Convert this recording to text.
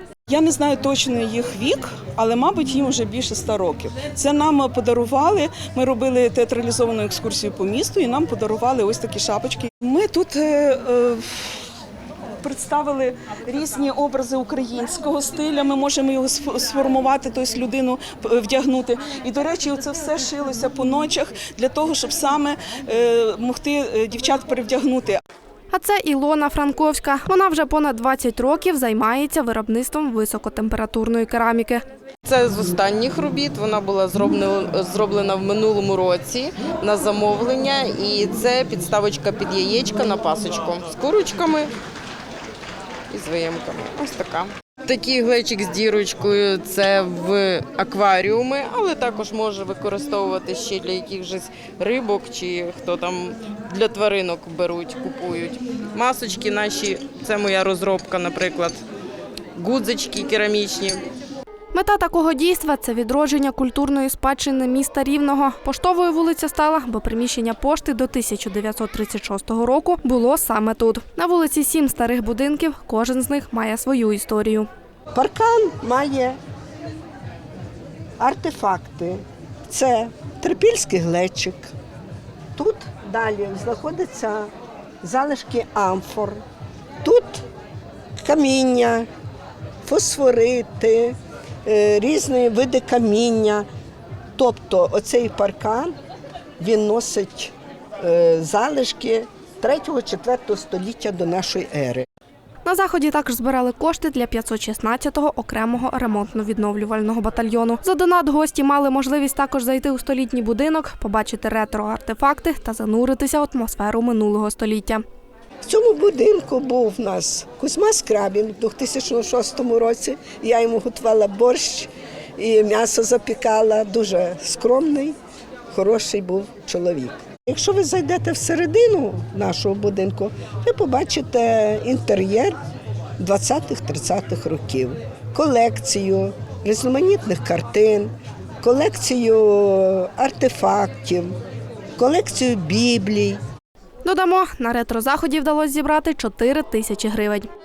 Я не знаю точно їх вік, але мабуть їм вже більше 100 років. Це нам подарували. Ми робили театралізовану екскурсію по місту, і нам подарували ось такі шапочки. Ми тут. е, е, Представили різні образи українського стиля. Ми можемо його сформувати, тобто людину вдягнути. І до речі, це все шилося по ночах для того, щоб саме е, могти е, дівчат перевдягнути. А це Ілона Франковська. Вона вже понад 20 років займається виробництвом високотемпературної кераміки. Це з останніх робіт. Вона була зроблена, в минулому році на замовлення, і це підставочка під яєчка на пасочку з курочками і з виємками. Ось така. Такий глечик з дірочкою це в акваріуми, але також може використовувати ще для якихось рибок чи хто там для тваринок беруть, купують. Масочки наші, це моя розробка, наприклад, гудзички керамічні. Мета такого дійства це відродження культурної спадщини міста Рівного. Поштовою вулиця стала, бо приміщення пошти до 1936 року було саме тут. На вулиці сім старих будинків. Кожен з них має свою історію. Паркан має артефакти. Це трипільський глечик. Тут далі знаходяться залишки амфор. Тут каміння, фосфорити, різні види каміння. Тобто оцей паркан він носить е, залишки 3-4 століття до нашої ери. На заході також збирали кошти для 516-го окремого ремонтно-відновлювального батальйону. За донат гості мали можливість також зайти у столітній будинок, побачити ретро-артефакти та зануритися в атмосферу минулого століття. В цьому будинку був у нас Кузьма Скрабін в 2006 році. Я йому готувала борщ і м'ясо запікала. Дуже скромний, хороший був чоловік. Якщо ви зайдете всередину нашого будинку, ви побачите інтер'єр 20-30-х років, колекцію різноманітних картин, колекцію артефактів, колекцію біблій. Додамо, на ретро-заході вдалося зібрати 4 тисячі гривень.